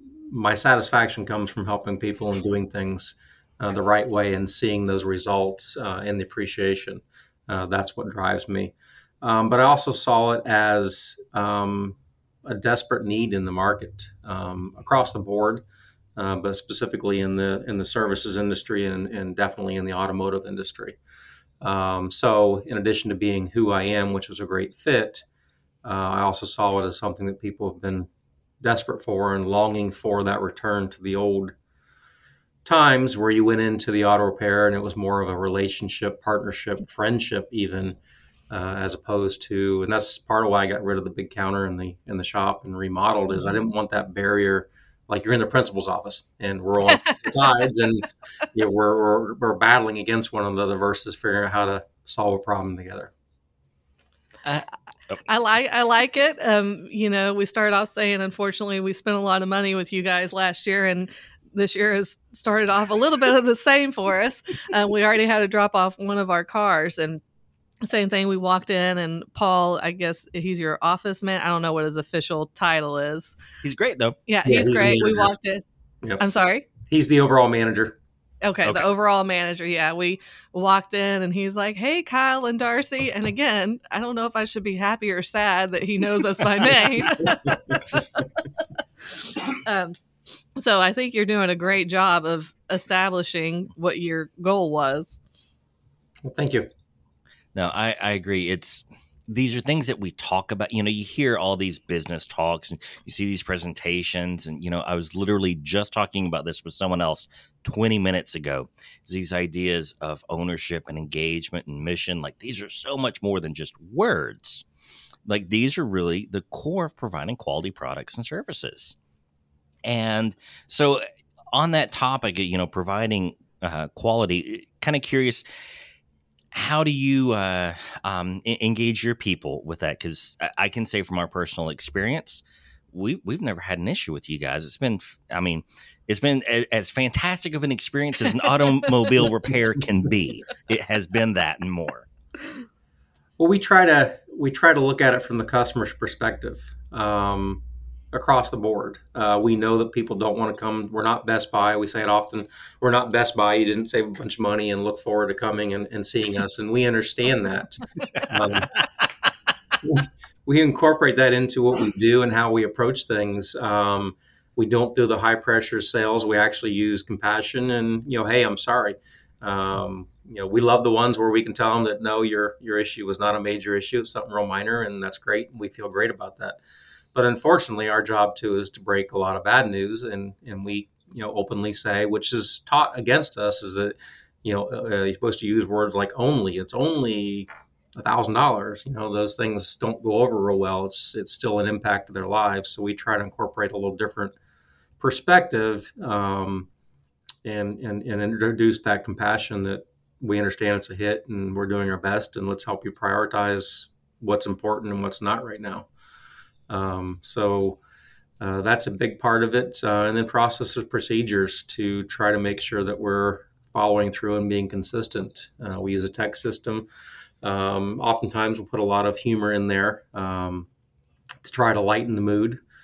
my satisfaction comes from helping people and doing things uh, the right way and seeing those results uh, and the appreciation. Uh, that's what drives me. Um, but I also saw it as um, a desperate need in the market um, across the board, uh, but specifically in the in the services industry and, and definitely in the automotive industry. Um, so, in addition to being who I am, which was a great fit, uh, I also saw it as something that people have been desperate for and longing for that return to the old times where you went into the auto repair and it was more of a relationship, partnership, friendship, even uh, as opposed to. And that's part of why I got rid of the big counter in the in the shop and remodeled. Is I didn't want that barrier. Like you're in the principal's office and we're on sides and you know, we're, we're we're battling against one another versus figuring out how to solve a problem together. I like I like it. Um, you know, we started off saying unfortunately we spent a lot of money with you guys last year and this year has started off a little bit of the same for us. Uh, we already had to drop off one of our cars and same thing we walked in and Paul, I guess he's your office man. I don't know what his official title is. He's great though. Yeah, Yeah, he's he's great. We walked in. Yep. I'm sorry. He's the overall manager. Okay, Okay. the overall manager. Yeah, we walked in and he's like, "Hey, Kyle and Darcy." And again, I don't know if I should be happy or sad that he knows us by name. um, so I think you're doing a great job of establishing what your goal was. Well, thank you. No, I, I agree. It's these are things that we talk about. You know, you hear all these business talks and you see these presentations. And, you know, I was literally just talking about this with someone else 20 minutes ago. These ideas of ownership and engagement and mission, like these are so much more than just words. like these are really the core of providing quality products and services. And so, on that topic, you know, providing uh, quality, kind of curious how do you uh, um, engage your people with that? Because I can say from our personal experience, we we've never had an issue with you guys. It's been, I mean, it's been as fantastic of an experience as an automobile repair can be. It has been that and more. Well, we try to we try to look at it from the customer's perspective um, across the board. Uh, we know that people don't want to come. We're not Best Buy. We say it often. We're not Best Buy. You didn't save a bunch of money and look forward to coming and, and seeing us, and we understand that. Um, we incorporate that into what we do and how we approach things. Um, we don't do the high pressure sales. We actually use compassion and you know, hey, I'm sorry. Um, you know, we love the ones where we can tell them that no, your your issue was not a major issue, it's something real minor, and that's great. We feel great about that. But unfortunately, our job too is to break a lot of bad news, and and we you know openly say, which is taught against us, is that you know uh, you're supposed to use words like only. It's only a thousand dollars. You know, those things don't go over real well. It's it's still an impact to their lives. So we try to incorporate a little different perspective um, and, and and introduce that compassion that we understand it's a hit and we're doing our best and let's help you prioritize what's important and what's not right now. Um, so uh, that's a big part of it. Uh, and then process of procedures to try to make sure that we're following through and being consistent. Uh, we use a text system. Um, oftentimes we'll put a lot of humor in there um, to try to lighten the mood.